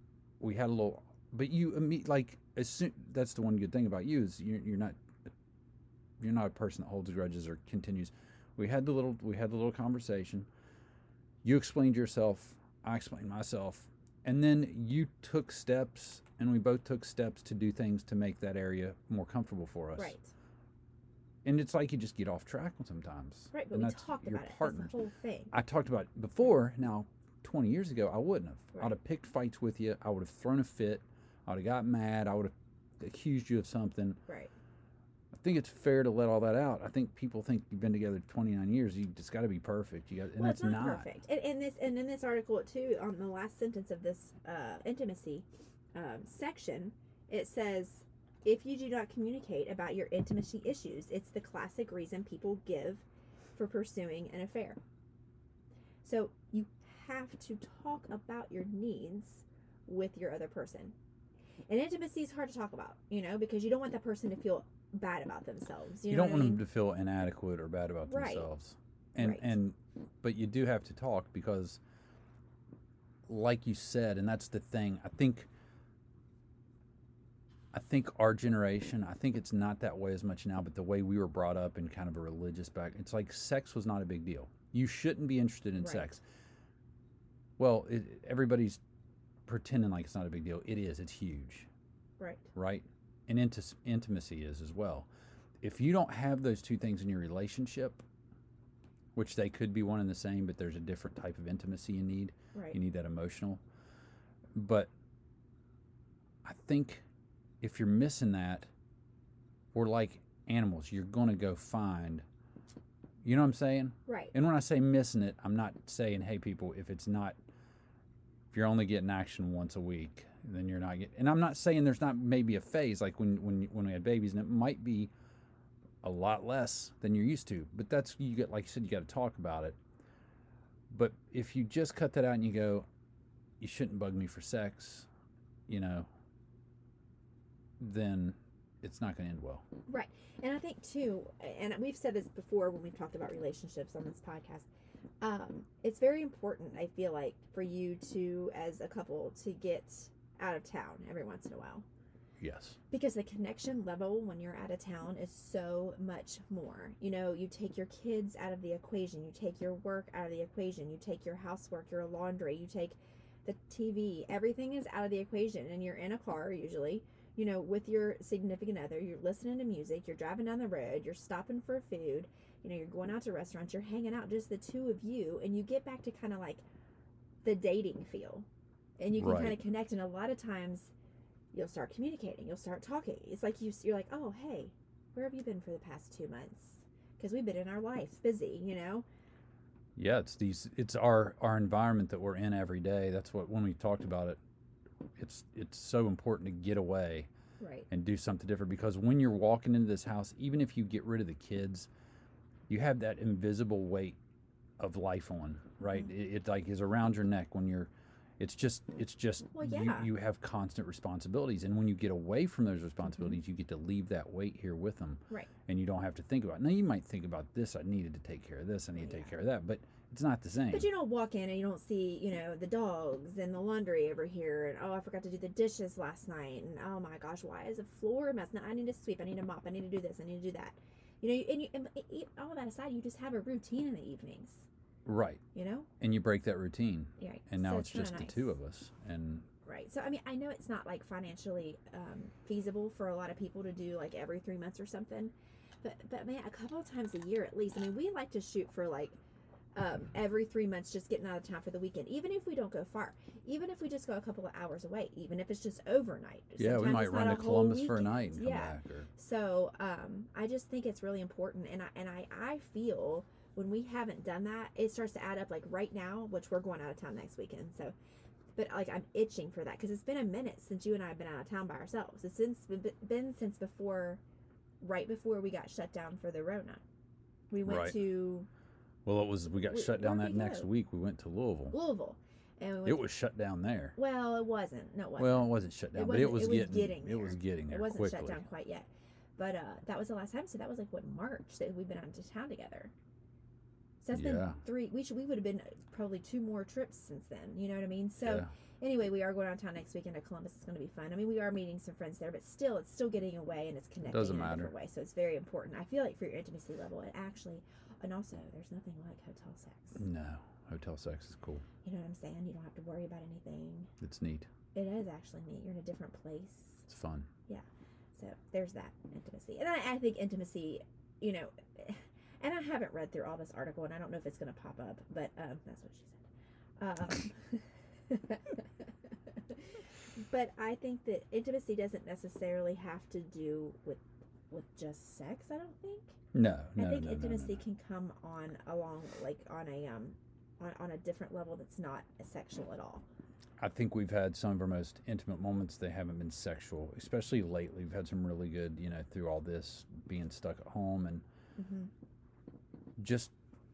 we had a little, but you like as soon that's the one good thing about you is you're, you're not you're not a person that holds grudges or continues. We had the little we had the little conversation. You explained yourself, I explained myself, and then you took steps, and we both took steps to do things to make that area more comfortable for us. right. And it's like you just get off track sometimes. Right. But and we talked about it. That's the whole thing. I talked about it before. Now, 20 years ago, I wouldn't have. Right. I'd have picked fights with you. I would have thrown a fit. I would have got mad. I would have accused you of something. Right. I think it's fair to let all that out. I think people think you've been together 29 years. You just got to be perfect. You got, and well, it's it's not, not. perfect. And, and this and in this article too, on the last sentence of this uh, intimacy um, section, it says, if you do not communicate about your intimacy issues, it's the classic reason people give for pursuing an affair. So you have to talk about your needs with your other person. And intimacy is hard to talk about, you know, because you don't want that person to feel bad about themselves. You, You, know don't want I mean? them to feel inadequate or bad about Right. themselves. And Right. and but you do have to talk because like you said and that's the thing. I think I think our generation, I think it's not that way as much now, but the way we were brought up in kind of a religious back, it's like sex was not a big deal. You shouldn't be interested in Right. sex. Well, it, everybody's pretending like it's not a big deal. It is. It's huge Right. right? And inti- intimacy is as well. If you don't have those two things in your relationship, which they could be one and the same, but there's a different type of intimacy you need. Right. You need that emotional. But I think if you're missing that, we're like animals. You're going to go find, you know what I'm saying? Right. And when I say missing it, I'm not saying, hey, people, if it's not, if you're only getting action once a week, then you're not getting. And I'm not saying there's not maybe a phase like when when when we had babies, and it might be a lot less than you're used to. But that's you get like you said, you got to talk about it. But if you just cut that out and you go, you shouldn't bug me for sex, you know, then it's not going to end well. Right. And I think too, and we've said this before when we've talked about relationships on this podcast. Um, it's very important, I feel like, for you to, as a couple, to get out of town every once in a while. Yes. Because the connection level when you're out of town is so much more. You know, you take your kids out of the equation, you take your work out of the equation, you take your housework, your laundry, you take the TV, everything is out of the equation, and you're in a car usually, you know, with your significant other, you're listening to music, you're driving down the road, you're stopping for food, you know, you're going out to restaurants, you're hanging out, just the two of you, and you get back to kind of like the dating feel. And you can Right. kind of connect, and a lot of times you'll start communicating, you'll start talking. It's like you, you're like, oh, hey, where have you been for the past two months? Because we've been in our life, busy, you know? Yeah, it's these. It's our our environment that we're in every day. That's what when we talked about it. It's it's so important to get away Right. and do something different because when you're walking into this house, even if you get rid of the kids, you have that invisible weight of life on. Right. Mm-hmm. It, it like is around your neck when you're. It's just it's just Well, you, yeah. you have constant responsibilities, and when you get away from Mm-hmm. those responsibilities, you get to leave that weight here with them Right. and you don't have to think about. It. Now you might think about this. I needed to take care of this. I need to take care of that. But it's not the same. But you don't walk in and you don't see, you know, the dogs and the laundry over here, and oh, I forgot to do the dishes last night, and oh my gosh, why is the floor a mess? Now I need to sweep, I need to mop, I need to do this, I need to do that. You know, and, you, and all that aside, you just have a routine in the evenings. Right, You know, and you break that routine, yeah. and now so it's kinda just nice. the two of us. And Right. So I mean, I know it's not like financially um, feasible for a lot of people to do like every three months or something, but but man, a couple of times a year at least. I mean, we like to shoot for like um, every three months, just getting out of town for the weekend. Even if we don't go far, even if we just go a couple of hours away, even if it's just overnight. yeah, we might run to Columbus for a night and come yeah. back. Or So um, I just think it's really important, and I and I I feel when we haven't done that, it starts to add up. Like right now, which we're going out of town next weekend, so. But like I'm itching for that because it's been a minute since you and I have been out of town by ourselves. It's since been since before, right before we got shut down for the Rona. We went Right. to well, it was we got Wh- shut down that next go? week. We went to Louisville. Louisville, and we It was shut down there. well, it wasn't. No, it wasn't. Well, it wasn't shut It down, but it was, it was getting, getting it was getting there it wasn't quickly. shut down quite yet. But uh, that was the last time. So that was like what March that we've been out of town together. So that's Yeah. been three. We should we would have been uh, probably two more trips since then. You know what I mean? So yeah. anyway, we are going out of town next weekend to Columbus. It's going to be fun. I mean, we are meeting some friends there, but still, it's still getting away and it's connecting Doesn't in a different way. So it's very important. I feel like for your intimacy level, it actually, and also, there's nothing like hotel sex. No, hotel sex is cool. You know what I'm saying? You don't have to worry about anything. It's neat. It is actually neat. You're in a different place. It's fun. Yeah. So there's that intimacy. And I, I think intimacy, you know, and I haven't read through all this article and I don't know if it's going to pop up, but um, that's what she said. Um, but I think that intimacy doesn't necessarily have to do with with just sex. I don't think. No, no, I think no, intimacy no. can come on along like on a um on, on a different level that's not sexual at all. I think we've had some of our most intimate moments. They haven't been sexual, especially lately. We've had some really good, you know, through all this being stuck at home and Mm-hmm. Just